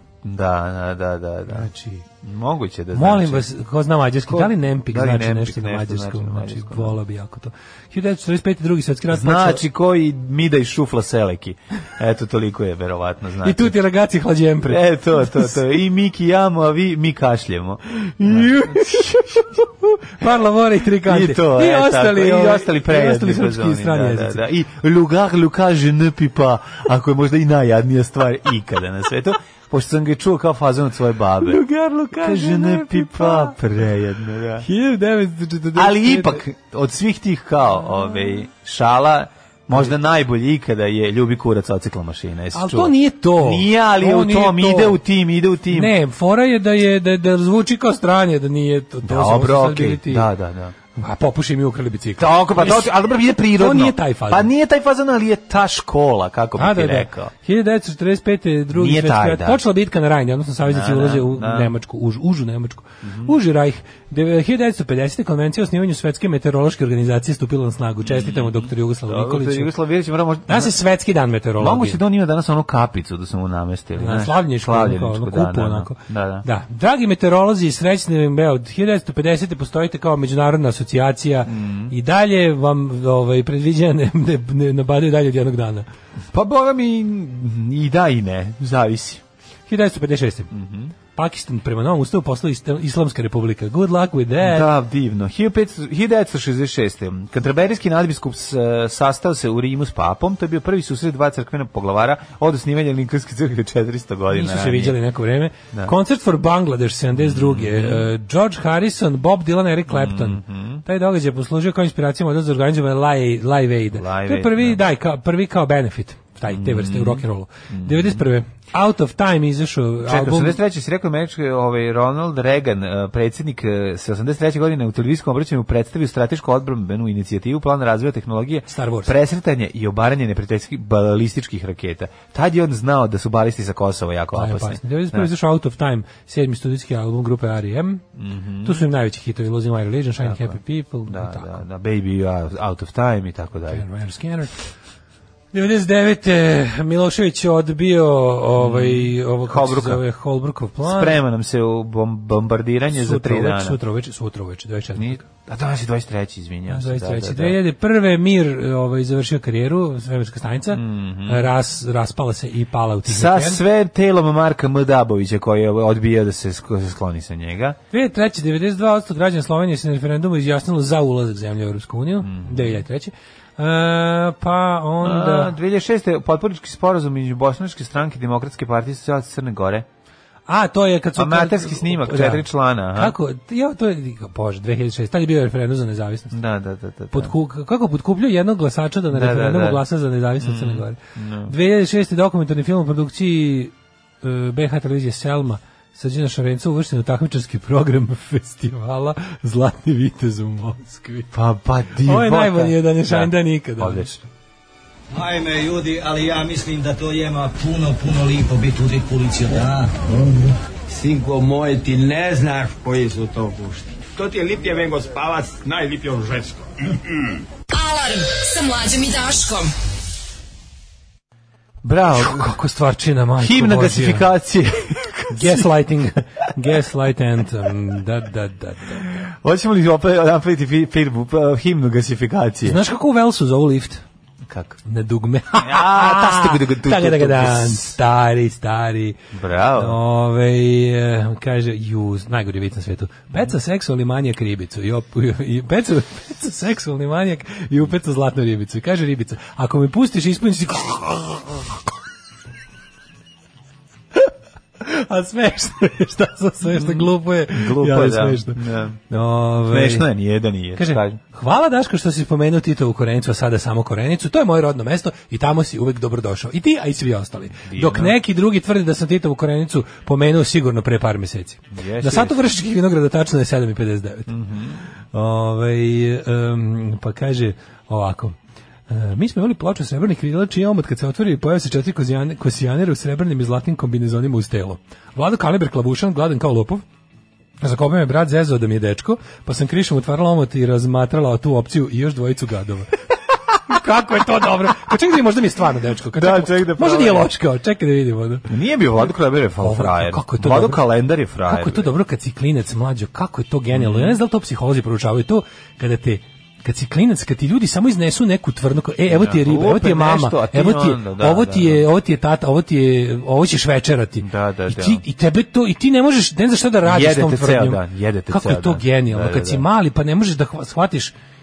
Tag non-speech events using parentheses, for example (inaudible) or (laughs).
Da, da, da, da, da. znači, Moguće da znači. molim vas, ko zna mađarski, Ko- da li Nempik da li znači Nempik nešto na nešto znači mađarskom? na Znači, mađarskom, da. volao bi jako to. 1945. drugi svetski rat Znači koji mi da šufla seleki. Eto, toliko je verovatno počeo. znači. I tu ti ragaci hlađem E, to, to, to. I mi kijamo, a vi mi kašljemo. (laughs) Par lavore i tri kante. I to, I e, ostali, tako, i ovaj, ostali i prejedni ostali srpski i fazoni, strani da, jezici. Da, da. I lugar, lukaže, ne pipa, ako je možda i najjadnija stvar ikada na svetu, pošto sam ga čuo kao fazon od svoje babe. Lugarlo Kaže, ne pipa, prejedno, da. 1940. Ali ipak, od svih tih kao ove, šala, možda najbolji ikada je Ljubi kurac ocikla mašina. Jesi Ali čuo? to nije to. Nije, ali je To u nije tom, to. ide u tim, ide u tim. Ne, fora je da je da, da zvuči kao stranje, da nije to. to samo Dobro, su sad okej. bili ti- Da, da, da. A popuši mi ukrali bicikl. Tako, pa to, Mislim, ali dobro, ide prirodno. To nije taj fazon. Pa nije taj fazon, ali je ta škola, kako bi A, Pa ti da, da. rekao. 1945. drugi Nije svetski taj, rat. da. Počela bitka na Rajni, odnosno saveznici Da, da, ulaze u da. Mhm. Nemačku, už, užu Nemačku. Uži Rajh. Deve- 1950. konvencija o osnivanju Svetske meteorološke organizacije stupila na snagu. Čestitamo doktoru Jugoslavu Nikolić. Nikoliću. Mhm. Jugoslav Vilić mora možda... Danas je Svetski dan meteorologije. Moguće da on ima danas onu kapicu da su mu namestili. Na znaš, slavljeničku, slavljeničku, da, kupu, da, onako. Da, da. da. Dragi meteorolozi, srećni vam beo, od 1950. postojite kao međunarodna asocijacija Mhm. i dalje vam ovaj, predviđanja ne, ne, ne nabadaju dalje od jednog dana. Pa boga mi i da i ne, zavisi. Mhm. 1956. Mm Pakistan prema novom ustavu postala ista- Islamska republika. Good luck with that. Da, divno. 1500 1966. Kantraberijski nadbiskup s- e, sastao se u Rimu s papom, to je bio prvi susret dva crkvena poglavara od osnivanja Linkolnske crkve 400 godina Nisu se ranije. viđali neko vreme. Da. Mhm. Concert for Bangladesh 72. eh, George Harrison, Bob Dylan, Eric Clapton. Taj događaj je poslužio kao inspiracija model za organizovanje Live, live Aid. Live to je Aid, Mhm. prvi, daj, kao, prvi kao benefit taj, te vrste u rock'n'rollu. 91. Out of Time izašao Čekaj, album. 83. si rekao američki ovaj, Ronald Reagan, eh, predsjednik eh, se 83. godine u televizijskom obraćanju predstavio stratešku odbrambenu inicijativu plan razvoja tehnologije Star Wars. presretanje i obaranje neprijateljskih balističkih raketa. Tad je on znao da su balisti sa Kosova jako Pa je opasni. opasno. 91. Da. izašao Out of Time, sedmi studijski album grupe R.E.M. Tu su im najveći hitovi Losing My Religion, Shining Happy People, Mhm. Da, tako. da, da, baby you are out of time i tako dalje. Scanner, scanner. 99. Milošević je odbio Mm. ovaj, ovo kako se Holbrooka. zove Holbrookov plan. Sprema nam se u bom- bombardiranje za sutra tri dana. uveče, sutra uveče, sutra uveče, 24. Ni- A danas je 23. izvinjavam se. 23. Da, da, da. 2001. Mir ovaj, završio karijeru, svemirska stanica, Mhm. ras, raspala se i pala u tih Sa sve telom Marka M. Dabovića koji je odbijao da se sk- skloni sa njega. 2003. 92% građana Slovenije se na referendumu izjasnilo za ulazak zemlje u Europsku uniju, 2003. E, pa onda... Mhm. A, 2006. potporički sporazum između Bošnjačke stranke i Demokratske partije i Socijalci Crne Gore. A to je kad su Amaterski snimak, četiri člana, aha. Kako? Ja to je bože 2006. Tad je bio referendum za nezavisnost. Da, da, da. da, da. Pod kako podkuplju jednog glasača da na Da, da, referendumu da. Mm, glasa za nezavisnost Crne Gore. 2006. dokumentarni film u produkciji e, BH televizije Selma Srđana Šarenca uvršten u takmičarski program (laughs) festivala Zlatni vitez u Moskvi. Pa, pa, divota. Ovo je najbolji od današnjeg dana nikada. Odlično. Ajme ljudi, ali ja mislim da to jema puno, puno lipo biti u policiju, da? Sinko moj, ti ne znaš koji su to gušti. To ti je lipje vengo spavac, najlipje on žensko. Alarm sa mlađom i Daškom. Bravo. Kako stvarčina, majko Himna Božja. gasifikacije. (laughs) Gaslighting. (laughs) Gaslight anthem. Da, da, da, da. Hoćemo li opet napraviti fi- firmu, pa, himnu gasifikacije? Znaš kako u Velsu zovu lift? Kako? Na dugme. A, ta ste gudu, gudu, gudu, Tako da ga gudu. dan, stari, stari. Bravo. Ove, e, kaže, ju, najgori vic na svetu. Peca seksualni manjak ribicu. I, op, i peca, peca seksualni manjak i upeca zlatnu ribicu. I kaže ribica, ako me pustiš, ispuniš si... (laughs) A smešno je, šta sam smešno, glupo je. Mm. Glupo, je da. smešno. Da. Ove, Smešno je, nijedan nije. Kaže, Kažem. hvala Daško što si spomenuo Titovu Korenicu, a sada samo Korenicu, to je moje rodno mesto i tamo si uvek dobrodošao. I ti, a i svi ostali. Dok neki drugi tvrde da sam Titovu Korenicu pomenuo sigurno pre par meseci. Jesi, Mhm. Na satu vršičkih vinograda tačno je 7,59. Ovaj, em, pa kaže ovako, E, mi smo imali ploču srebrnih krila, čiji omot kad se otvori pojave se četiri kozijane- kosijanera u srebrnim i zlatnim kombinezonima uz telo. Vlado Kaliber klavušan, gladan kao lopov, Zakopao me brat zezao da mi je dečko, pa sam krišom otvarala omot i razmatrala tu opciju i još dvojicu gadova. (laughs) Kako je to dobro? Pa čekaj da vidim, možda mi je stvarno dečko. Kad Da, čekamo- čekaj da Možda nije proverim. loš kao, čekaj da vidimo. Da. Nije bio Vlado Kalendar je fa- Ovo, frajer. kako je to Vlado dobro. Kalendar je frajer. Kako je to bre. dobro kad si klinac mlađo, kako je to genijalno. Ja ne znam da li to psiholozi proučavaju to kada te kad si klinac, kad ti ljudi samo iznesu neku tvrdnu, kao, e, evo ti je riba, evo ti je lupe mama, nešto, a ti evo ti je, onda, da, ovo da, ti je, ovo ti je tata, ovo ti je, ovo ćeš večerati. Da, da, I, da. ti, I tebe to, i ti ne možeš, ne znaš šta da radiš s tom Jedete ceo tvrdnjom. dan, jedete Kako ceo je to dan. genijalno, Da, da, kad si da. mali pa ne možeš da hva- shvatiš